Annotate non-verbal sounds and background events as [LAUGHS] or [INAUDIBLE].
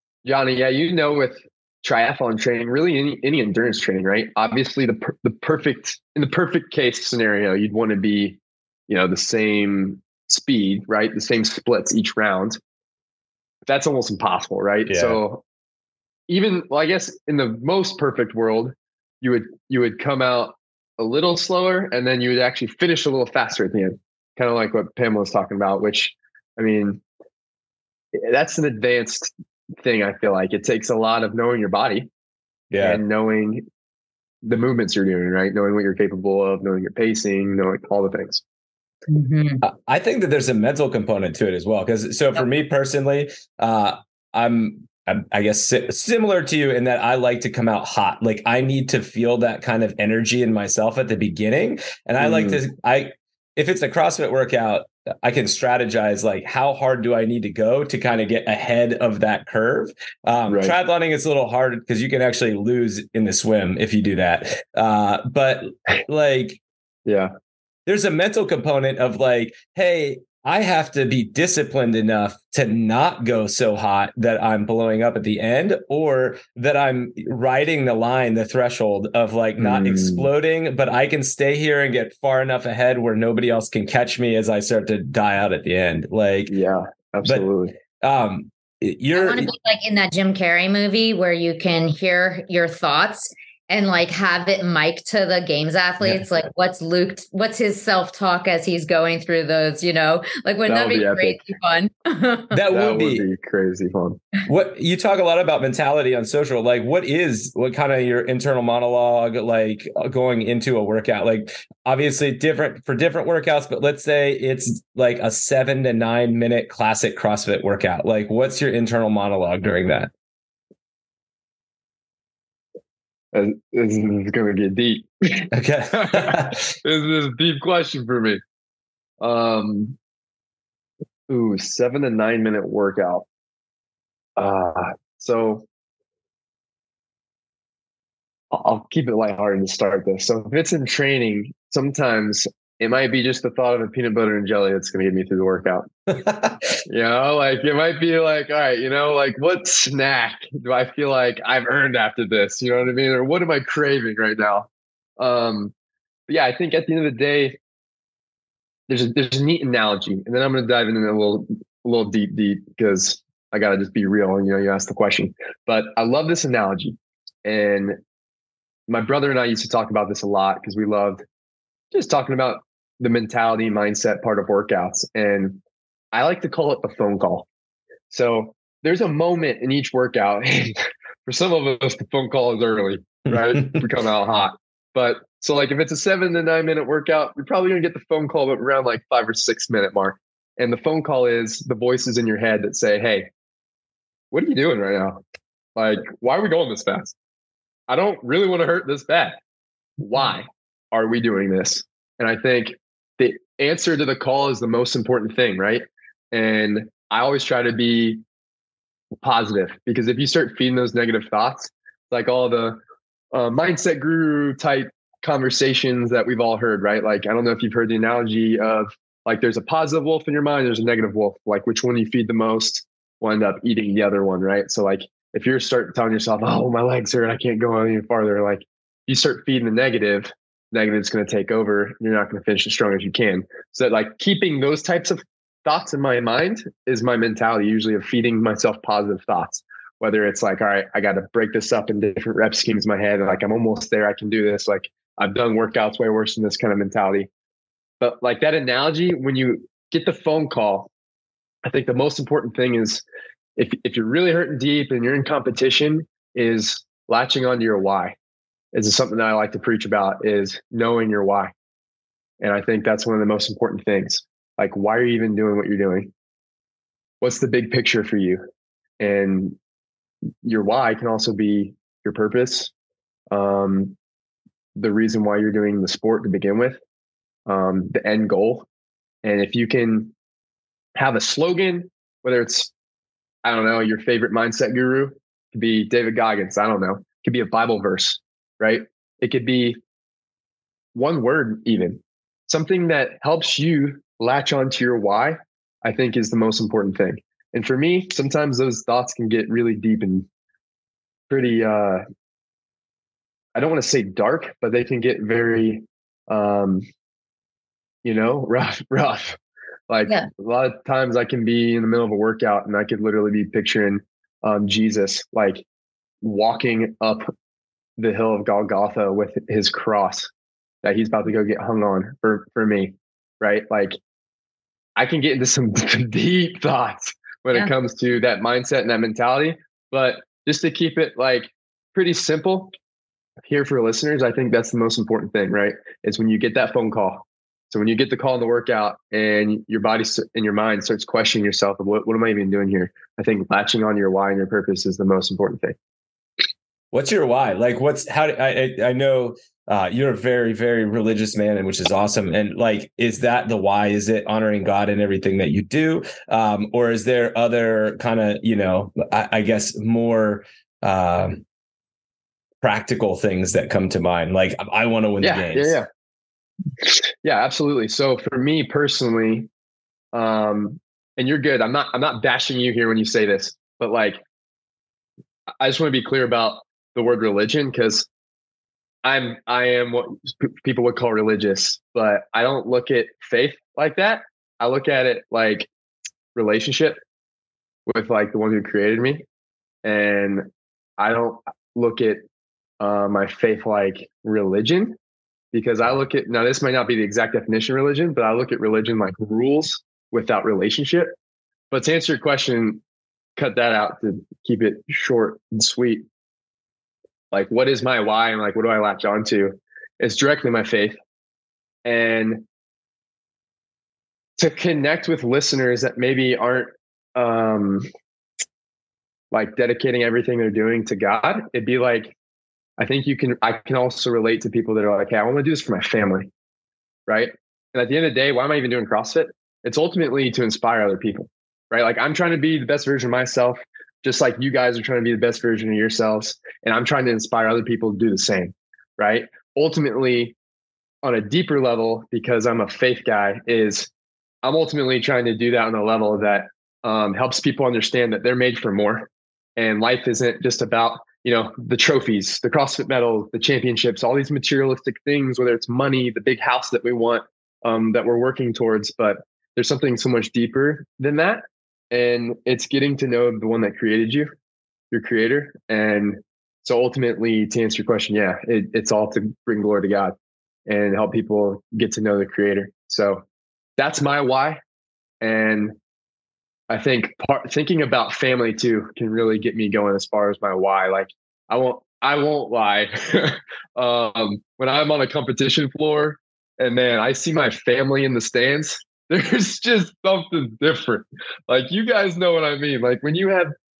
Johnny, yeah, you know, with triathlon training, really any any endurance training, right? Obviously, the per- the perfect in the perfect case scenario, you'd want to be, you know, the same speed, right? The same splits each round. That's almost impossible, right? Yeah. So even well, I guess in the most perfect world, you would you would come out a little slower and then you would actually finish a little faster at the end. Kind of like what Pamela was talking about, which I mean that's an advanced thing, I feel like. It takes a lot of knowing your body. Yeah. And knowing the movements you're doing, right? Knowing what you're capable of, knowing your pacing, knowing all the things. Mm-hmm. I think that there's a mental component to it as well. Because so for me personally, uh, I'm I guess similar to you in that I like to come out hot. Like I need to feel that kind of energy in myself at the beginning, and I mm. like to. I if it's a CrossFit workout, I can strategize like how hard do I need to go to kind of get ahead of that curve. Um, right. Triathloning is a little hard because you can actually lose in the swim if you do that. Uh, but like, [LAUGHS] yeah, there's a mental component of like, hey, I have to be disciplined enough to not go so hot that I'm blowing up at the end or that I'm riding the line, the threshold of like not mm. exploding, but I can stay here and get far enough ahead where nobody else can catch me as I start to die out at the end. Like, yeah, absolutely. But, um, you're I want to be like in that Jim Carrey movie where you can hear your thoughts and like have it mic to the games athletes yeah. like what's luke what's his self-talk as he's going through those you know? Like wouldn't that, that be, be crazy fun? [LAUGHS] That, that would, be, be, crazy fun. What you talk a lot about mentality on social like what is what kind of your internal monologue like uh, going into a workout? Like obviously different for different workouts but let's say it's like a seven to nine minute classic crossfit workout. Like what's your internal monologue during that this is going to get deep. Okay. [LAUGHS] this is a deep question for me. Um, ooh, seven to nine minute workout. Uh, so I'll keep it lighthearted to start this. So if it's in training, sometimes it might be just the thought of a peanut butter and jelly that's going to get me through the workout. [LAUGHS] you know, like it might be like, all right, you know, like what snack do I feel like I've earned after this? You know what I mean? Or what am I craving right now? Um, but yeah, I think at the end of the day, there's a, there's a neat analogy, and then I'm going to dive into a little a little deep, deep because I got to just be real. And you know, you asked the question, but I love this analogy, and my brother and I used to talk about this a lot because we loved just talking about the mentality mindset part of workouts. And I like to call it the phone call. So there's a moment in each workout. [LAUGHS] For some of us, the phone call is early, right? [LAUGHS] we come out hot. But so like if it's a seven to nine minute workout, you're probably gonna get the phone call around like five or six minute mark. And the phone call is the voices in your head that say, Hey, what are you doing right now? Like, why are we going this fast? I don't really want to hurt this bad. Why are we doing this? And I think the answer to the call is the most important thing, right? And I always try to be positive because if you start feeding those negative thoughts, like all the uh, mindset guru type conversations that we've all heard, right? Like, I don't know if you've heard the analogy of like there's a positive wolf in your mind, there's a negative wolf. Like, which one you feed the most will end up eating the other one, right? So, like, if you're start telling yourself, oh, my legs hurt, I can't go any farther, like, you start feeding the negative, negative is going to take over. You're not going to finish as strong as you can. So, like keeping those types of thoughts in my mind is my mentality, usually of feeding myself positive thoughts. Whether it's like, all right, I got to break this up in different rep schemes in my head. Like I'm almost there. I can do this. Like I've done workouts way worse than this kind of mentality. But like that analogy, when you get the phone call, I think the most important thing is if if you're really hurting deep and you're in competition, is latching onto your why. Is something that I like to preach about is knowing your why. And I think that's one of the most important things. Like, why are you even doing what you're doing? What's the big picture for you? And your why can also be your purpose, um, the reason why you're doing the sport to begin with, um, the end goal. And if you can have a slogan, whether it's, I don't know, your favorite mindset guru, could be David Goggins, I don't know, could be a Bible verse, right? It could be one word, even something that helps you latch onto your why, I think is the most important thing. And for me, sometimes those thoughts can get really deep and pretty uh I don't want to say dark, but they can get very um you know, [LAUGHS] rough, rough. Like yeah. a lot of times I can be in the middle of a workout and I could literally be picturing um Jesus like walking up the hill of Golgotha with his cross that he's about to go get hung on for for me, right? Like I can get into some [LAUGHS] deep thoughts when yeah. it comes to that mindset and that mentality, but just to keep it like pretty simple here for listeners, I think that's the most important thing, right? Is when you get that phone call. So when you get the call in the workout and your body and your mind starts questioning yourself of what, what am I even doing here? I think latching on your why and your purpose is the most important thing. What's your why? Like, what's how? I I know uh, you're a very very religious man, and which is awesome. And like, is that the why? Is it honoring God in everything that you do, um, or is there other kind of you know, I, I guess more um, practical things that come to mind? Like, I want to win yeah, the games. Yeah, yeah, yeah, absolutely. So for me personally, um, and you're good. I'm not. I'm not bashing you here when you say this, but like, I just want to be clear about the word religion because I'm I am what people would call religious, but I don't look at faith like that. I look at it like relationship with like the one who created me, and I don't look at uh, my faith like religion because I look at now this might not be the exact definition of religion, but I look at religion like rules without relationship. But to answer your question, cut that out to keep it short and sweet like what is my why and like what do i latch onto? It's directly my faith. And to connect with listeners that maybe aren't um like dedicating everything they're doing to god it'd be like i think you can i can also relate to people that are like hey i want to do this for my family right? And at the end of the day why am i even doing crossfit? It's ultimately to inspire other people right? Like i'm trying to be the best version of myself just like you guys are trying to be the best version of yourselves and i'm trying to inspire other people to do the same right? Ultimately on a deeper level because i'm a faith guy is i'm ultimately trying to do that on a level that um, helps people understand that they're made for more and life isn't just about you know the trophies the crossfit medals the championships all these materialistic things whether it's money the big house that we want um, that we're working towards but there's something so much deeper than that and it's getting to know the one that created you, your creator. And so ultimately, to answer your question, yeah, it, it's all to bring glory to God and help people get to know the creator. So that's my why. And I think part, thinking about family too can really get me going as far as my why. Like I won't, I won't lie. [LAUGHS] um, when I'm on a competition floor and man, I see my family in the stands, there's just something different. Like you guys know what I mean. Like when you have